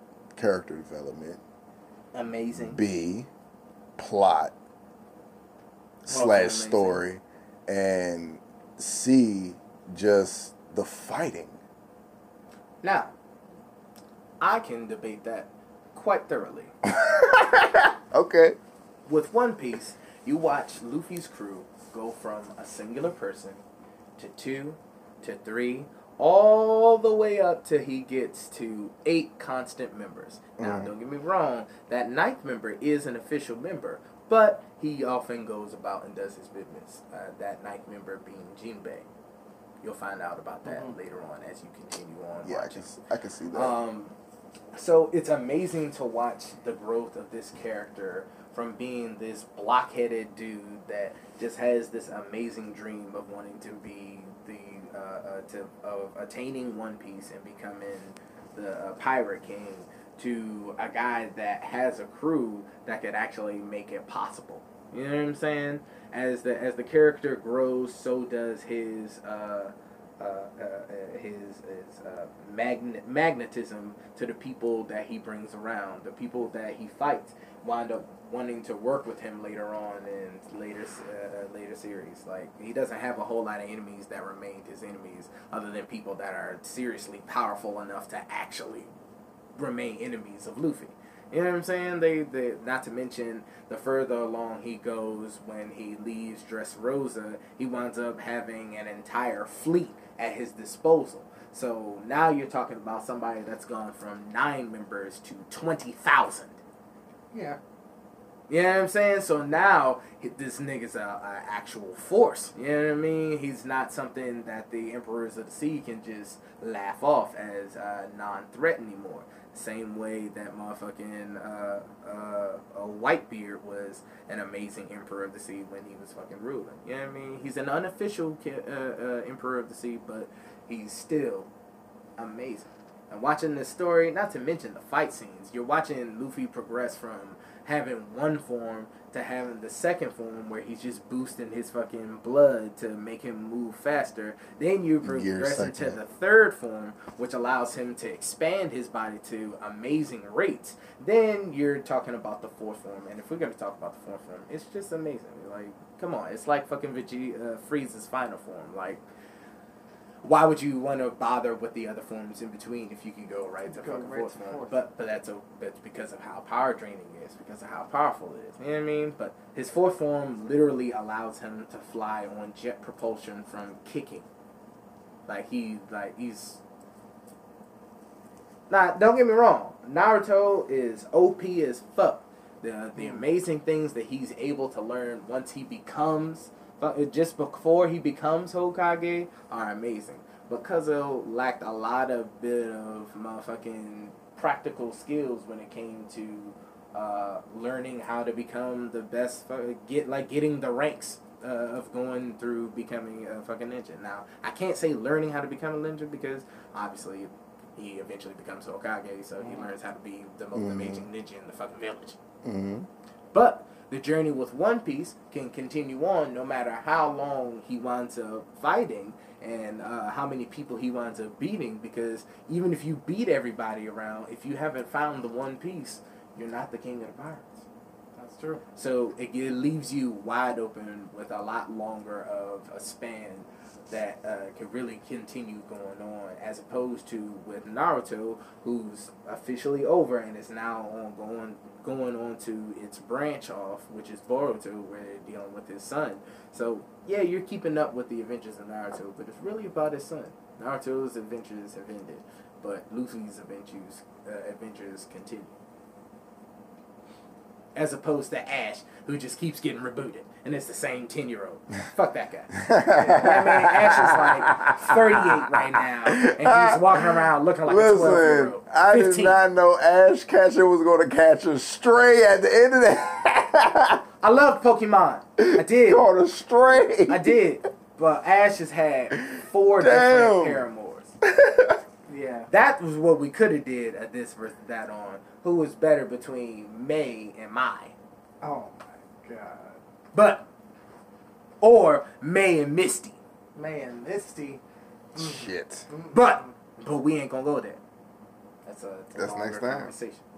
character development, Amazing. B plot slash amazing. story, and C just the fighting. Now, I can debate that quite thoroughly. Okay. With One Piece, you watch Luffy's crew go from a singular person to two to three, all the way up till he gets to eight constant members. Now, Mhm. don't get me wrong, that ninth member is an official member, but he often goes about and does his business. Uh, that ninth member being Jinbei. You'll find out about that Mhm. later on as you continue on Yeah, I can, s- I can see that. Um, so it's amazing to watch the growth of this character from being this blockheaded dude that just has this amazing dream of wanting to be the uh, uh, to of attaining One Piece and becoming the uh, Pirate King to a guy that has a crew that could actually make it possible. You know what I'm saying? As the as the character grows, so does his uh, uh, uh, uh, his his uh, magnet magnetism to the people that he brings around, the people that he fights, wind up wanting to work with him later on in later uh, later series. Like he doesn't have a whole lot of enemies that remained his enemies, other than people that are seriously powerful enough to actually remain enemies of Luffy. You know what I'm saying? They, they not to mention the further along he goes when he leaves Dressrosa, he winds up having an entire fleet at his disposal. So now you're talking about somebody that's gone from nine members to twenty thousand. Yeah. You know what I'm saying? So now this nigga's a, a actual force. You know what I mean? He's not something that the Emperors of the Sea can just laugh off as uh, non-threat anymore. Same way that motherfucking uh, uh, a Whitebeard was an amazing Emperor of the Sea when he was fucking ruling. You know what I mean? He's an unofficial ki- uh, uh, Emperor of the Sea, but he's still amazing. And watching this story, not to mention the fight scenes, you're watching Luffy progress from having one form to having the second form where he's just boosting his fucking blood to make him move faster. Then you're Gear progressing to the third form, which allows him to expand his body to amazing rates. Then you're talking about the fourth form, and if we're gonna talk about the fourth form, it's just amazing. Like, come on, it's like fucking Vegeta, uh, Frieza's final form. Like, why would you want to bother with the other forms in between if you can go right to Go fucking right form? But but that's a that's because of how power draining is, because of how powerful it is. You know what I mean? But his fourth form literally allows him to fly on jet propulsion from kicking. Like he like he's. Now don't get me wrong. Naruto is OP as fuck. The the mm. amazing things that he's able to learn once he becomes just before he becomes Hokage are amazing. But Kazuo lacked a lot of bit of motherfucking practical skills when it came to uh, learning how to become the best, get like getting the ranks uh, of going through becoming a fucking ninja. Now, I can't say learning how to become a ninja because obviously he eventually becomes Hokage, so he learns how to be the most amazing ninja in the fucking village. Mm-hmm. But the journey with One Piece can continue on no matter how long he winds up fighting and uh, how many people he winds up beating. Because even if you beat everybody around, if you haven't found the One Piece, you're not the king of the pirates. That's true. So it, it leaves you wide open with a lot longer of a span that uh, can really continue going on, as opposed to with Naruto, who's officially over and is now on going going on to its branch off, which is Boruto, where they're dealing with his son. So yeah, you're keeping up with the adventures of Naruto, but it's really about his son. Naruto's adventures have ended, but Luffy's adventures uh, adventures continue as opposed to Ash, who just keeps getting rebooted, and it's the same ten year old. Fuck that guy. I mean, Ash is like thirty eight right now, and he's walking around looking like a twelve year Listen, old. I did not know Ash Catcher was going to catch a stray at the end of that. I love Pokemon. I did. Caught a stray. I did. But Ash has had four Damn. different paramours. Yeah. That was what we could have did at this versus that on. Who was better between May and Mai? Oh my god. But or May and Misty. Man, Misty. Mm. Shit. But but we ain't gonna go there. That's a, that's That's next time. conversation.